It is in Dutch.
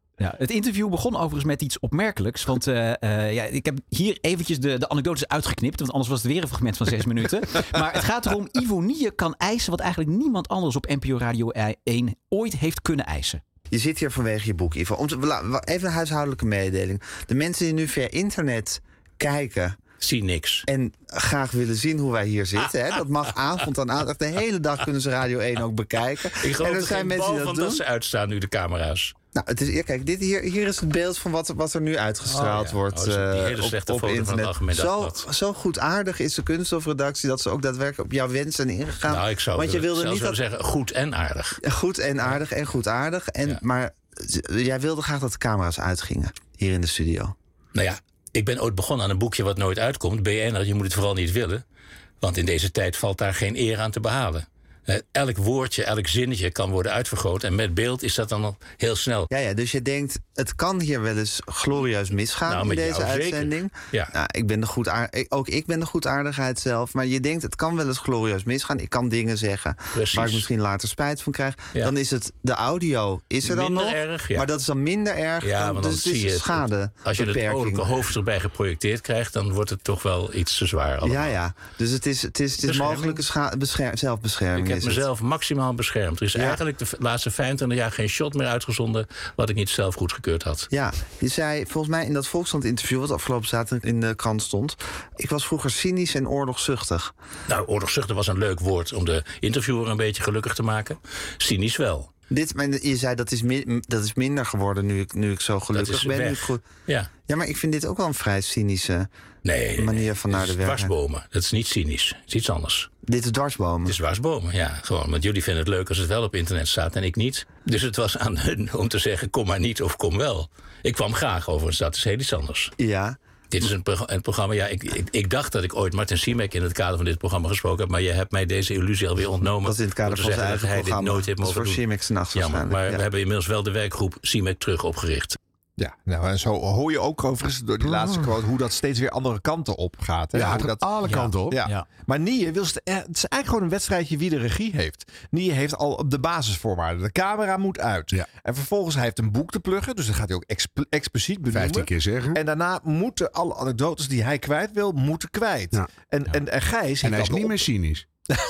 Ja, het interview begon overigens met iets opmerkelijks. Want eh, eh, ja, ik heb hier eventjes de, de anekdotes uitgeknipt. Want anders was het weer een fragment van zes minuten. Maar het gaat erom, Ivonie kan eisen wat eigenlijk niemand anders op NPO Radio 1 ooit heeft kunnen eisen. Je zit hier vanwege je boek, Ivo. Om te- la- wa- even een huishoudelijke mededeling. De mensen die nu via internet kijken Zie niks. en graag willen zien hoe wij hier zitten... hè, dat mag avond aan avond. De hele dag kunnen ze Radio 1 ook bekijken. Ik geloof en er geen bal van dat ze uitstaan nu, de camera's. Nou, het is, ja, kijk, dit hier, hier is het beeld van wat, wat er nu uitgestraald Oh, ja. wordt Oh, dat is die eh, hele op, slechte op foto van het internet. Algemeen zo, Dagblad. zo goedaardig is de kunststofredactie dat ze ook daadwerkelijk op jouw wens zijn ingegaan. nou, ik zou Want je wilde zelfs niet willen dat zeggen, goed en aardig. goed en aardig en goed aardig. En, Ja. Maar z- jij wilde graag dat de camera's uitgingen hier in de studio. Nou ja, ik ben ooit begonnen aan een boekje wat nooit uitkomt. BN'er, je moet het vooral niet willen. Want in deze tijd valt daar geen eer aan te behalen. Eh, Elk woordje, elk zinnetje kan worden uitvergroot. En met beeld is dat dan al heel snel. Ja, ja, dus je denkt, het kan hier wel eens glorieus misgaan Nou, in met deze jou zeker. uitzending. Ja. Nou, ik ben de goedaar- ik- ook ik ben de goedaardigheid zelf. Maar je denkt, het kan wel eens glorieus misgaan. Ik kan dingen zeggen Precies. waar ik misschien later spijt van krijg. Ja. Dan is het, de audio is er dan Minder nog. erg, ja. Maar dat is dan minder erg. Ja, dan, want dan dus het zie is je het. schade. Als je het oorlijke hoofd erbij geprojecteerd krijgt, dan wordt het toch wel iets te zwaar. allemaal. Ja, ja. Dus het is, het is, het is Bescherming. mogelijke scha- bescher- zelfbescherming. Ik is heb het. mezelf maximaal beschermd. Er is eigenlijk de v- laatste 25 jaar geen shot meer uitgezonden wat ik niet zelf goedgekeurd had. Ja, je zei volgens mij in dat Volkskrant-interview... wat afgelopen zaterdag in de krant stond... ik was vroeger cynisch en oorlogzuchtig. Nou, oorlogszuchtig was een leuk woord om de interviewer een beetje gelukkig te maken. Cynisch wel. Dit, maar je zei dat is, mi- dat is minder geworden nu ik, nu ik zo Dat gelukkig is ben. Nu ik weg. goed. Ja. Ja, maar ik vind dit ook wel een vrij cynische... Nee, nee, nee. Manier van naar Het is de werk, hè? Dwarsbomen. Dat is niet cynisch. Het is iets anders. Dit is dwarsbomen. Het is dwarsbomen, ja. Gewoon, want jullie vinden het leuk als het wel op internet staat en ik niet. Dus het was aan hun om te zeggen, kom maar niet of kom wel. Ik kwam graag overigens, dat is heel iets anders. Ja, Dit is een, pro- een programma. Ja, ik, ik, ik dacht dat ik ooit Martin Siemek in het kader van dit programma gesproken heb. Maar je hebt mij deze illusie alweer ontnomen. dat is in het kader door van te zijn zeggen eigen dat hij programma. dit nooit heeft dat is mogen voor doen. Simics nachts Jammer, maar waarschijnlijk. we ja. hebben inmiddels wel de werkgroep Siemek terug opgericht. Ja, nou, en zo hoor je ook overigens door die laatste quote hoe dat steeds weer andere kanten op gaat. Hè? Ja, het Hoe gaat dat, alle kanten op. ja. Ja. Maar Nie wil het, eh, het is eigenlijk gewoon een wedstrijdje wie de regie heeft. Nie heeft al op de basisvoorwaarden. De camera moet uit. Ja. En vervolgens hij heeft een boek te pluggen, dus dat gaat hij ook exp- expliciet benoemen. 15 keer zeggen. En daarna moeten alle anekdotes die hij kwijt wil, moeten kwijt. Ja. En, En, en Gijs En heeft hij is dan niet de meer cynisch.